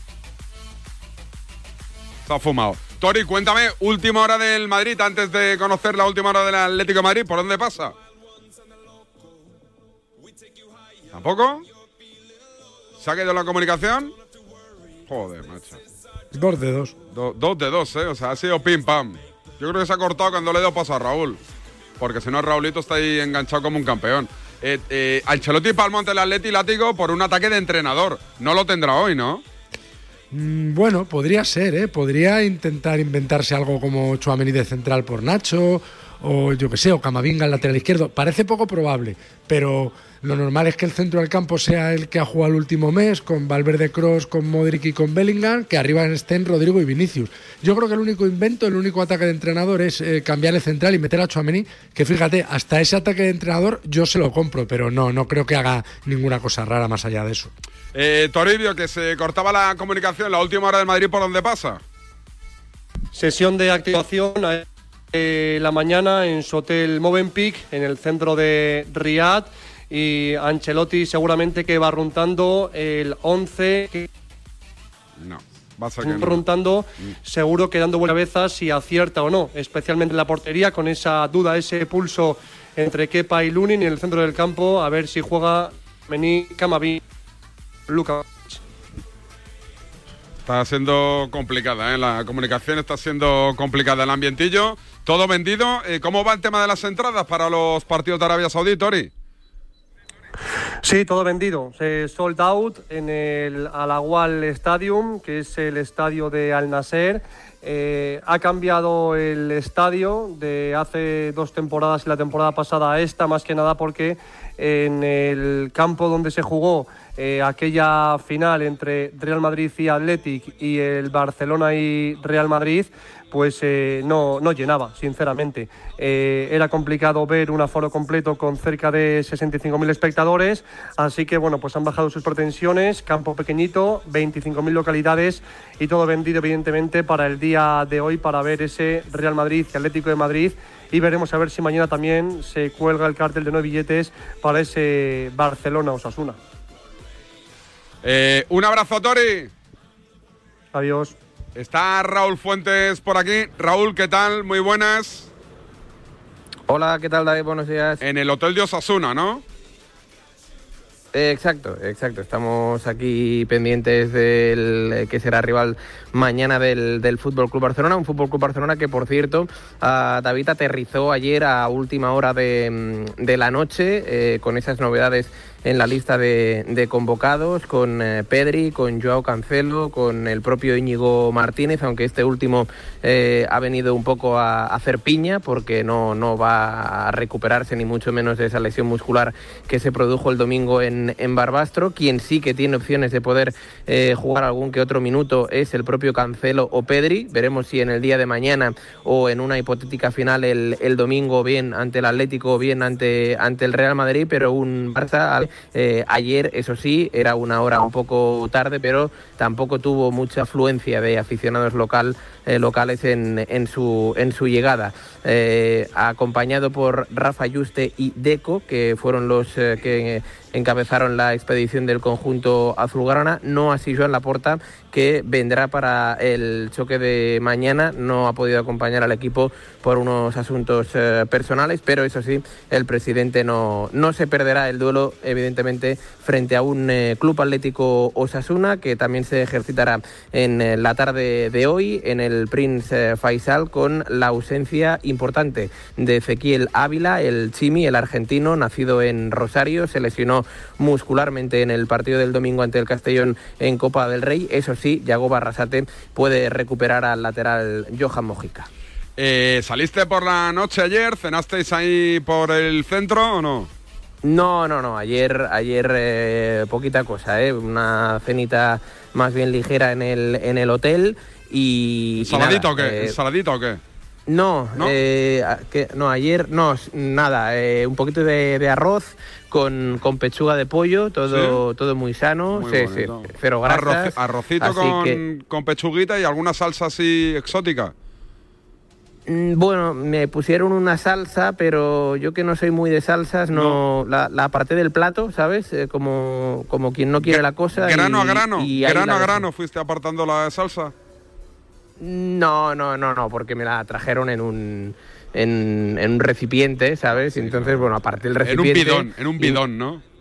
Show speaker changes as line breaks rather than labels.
Está fumado. Tori, cuéntame, última hora del Madrid, antes de conocer la última hora del Atlético de Madrid, ¿por dónde pasa? ¿Tampoco? ¿Se ha caído la comunicación? Joder, macho.
Dos de dos.
Do- dos de dos, ¿eh? O sea, ha sido pim pam. Yo creo que se ha cortado cuando le he dado paso a Raúl. Porque si no, Raulito está ahí enganchado como un campeón. Eh, eh, Ancelotti palmó ante el Atleti látigo por un ataque de entrenador. No lo tendrá hoy, ¿no?
Mm, Bueno, podría ser, ¿eh? Podría intentar inventarse algo como Chuamení de central por Nacho, o yo que sé, o Camavinga al lateral izquierdo. Parece poco probable, pero lo normal es que el centro del campo sea el que ha jugado el último mes, con Valverde Cross, con Modric y con Bellingham, que arriba estén Rodrigo y Vinicius. Yo creo que el único invento, el único ataque de entrenador es eh, cambiar el central y meter a Chuamení, que fíjate, hasta ese ataque de entrenador yo se lo compro, pero no, no creo que haga ninguna cosa rara más allá de eso.
Eh, Toribio, que se cortaba la comunicación la última hora del Madrid, ¿por dónde pasa?
Sesión de activación a eh, la mañana en su hotel Movenpick, en el centro de Riyadh. Y Ancelotti seguramente que va runtando el 11, que
No, va a ser que
va
no.
runtando, seguro que dando buena cabeza si acierta o no, especialmente en la portería, con esa duda, ese pulso entre Kepa y Lunin en el centro del campo, a ver si juega Mení, Camavinga, Luca.
Está siendo complicada, ¿eh? La comunicación está siendo complicada. El ambientillo, todo vendido. Eh, ¿Cómo va el tema de las entradas para los partidos de Arabia Saudí, Tori?
Sí, todo vendido. Se sold out en el Al-Awal Stadium, que es el estadio de Al Nasser. Eh, ha cambiado el estadio de hace dos temporadas y la temporada pasada a esta, más que nada porque en el campo donde se jugó eh, aquella final entre Real Madrid y Athletic y el Barcelona y Real Madrid, pues eh, no, no llenaba, sinceramente. Eh, era complicado ver un aforo completo con cerca de 65.000 espectadores, así que bueno, pues han bajado sus pretensiones, campo pequeñito, 25.000 localidades y todo vendido evidentemente para el día de hoy para ver ese Real Madrid y Atlético de Madrid y veremos a ver si mañana también se cuelga el cartel de nueve billetes para ese Barcelona-Osasuna.
Eh, un abrazo, Tori.
Adiós.
Está Raúl Fuentes por aquí. Raúl, ¿qué tal? Muy buenas.
Hola, ¿qué tal, David? Buenos días.
En el Hotel de Osasuna, ¿no?
Eh, exacto, exacto. Estamos aquí pendientes del eh, que será rival mañana del, del Fútbol Club Barcelona. Un Fútbol Club Barcelona que, por cierto, a David aterrizó ayer a última hora de, mm, de la noche eh, con esas novedades en la lista de, de convocados, con eh, Pedri, con Joao Cancelo, con el propio Íñigo Martínez, aunque este último eh, ha venido un poco a, hacer piña porque no, no va a recuperarse ni mucho menos de esa lesión muscular que se produjo el domingo en, en Barbastro. Quien sí que tiene opciones de poder eh, jugar algún que otro minuto es el propio Cancelo o Pedri. Veremos si en el día de mañana o en una hipotética final el, el domingo, bien ante el Atlético o bien ante, ante el Real Madrid, pero un Barça eh, ayer, eso sí, era una hora un poco tarde, pero tampoco tuvo mucha afluencia de aficionados local, eh, locales en, en, su, en su llegada. Eh, acompañado por Rafa Yuste y Deco, que fueron los que encabezaron la expedición del conjunto azulgrana, no así Joan Laporta, que vendrá para el choque de mañana, no ha podido acompañar al equipo por unos asuntos eh, personales, pero eso sí, el presidente no, no se perderá el duelo, evidentemente, frente a un eh, club atlético Osasuna, que también se ejercitará en eh, la tarde de hoy en el Prince Faisal, con la ausencia importante de Ezequiel Ávila, el Chimi, el argentino, nacido en Rosario, se lesionó muscularmente en el partido del domingo ante el Castellón en Copa del Rey. Eso sí, Yago Barrasate puede recuperar al lateral Johan Mojica.
Eh, ¿Saliste por la noche ayer? ¿Cenasteis ahí por el centro o no?
No, no, no. Ayer, ayer eh, poquita cosa, ¿eh? Una cenita más bien ligera en el, en el hotel y... y
¿Saladito
nada,
o qué?
eh,
¿Saladito o qué?
No,
¿No?
eh, que- no, ayer no, nada, eh, un poquito de, de arroz con, con pechuga de pollo, todo, todo muy sano,
Muy
sí,
bonito.
sí, cero grasas.
Arroz- arrocito con,
que-
con pechuguita y alguna salsa así exótica.
Mm, Bueno, me pusieron una salsa, pero yo que no soy muy de salsas, no, La, la aparté del plato, ¿sabes? Eh, como, como quien no quiere la cosa.
Grano
y-
a grano,
y
grano a grano fuiste apartando la salsa.
No, no, no, no, porque me la trajeron en un, en, en un recipiente, ¿sabes? Y Entonces, bueno, aparte del
En un
recipiente...
bidón, en un
y-
bidón, ¿no?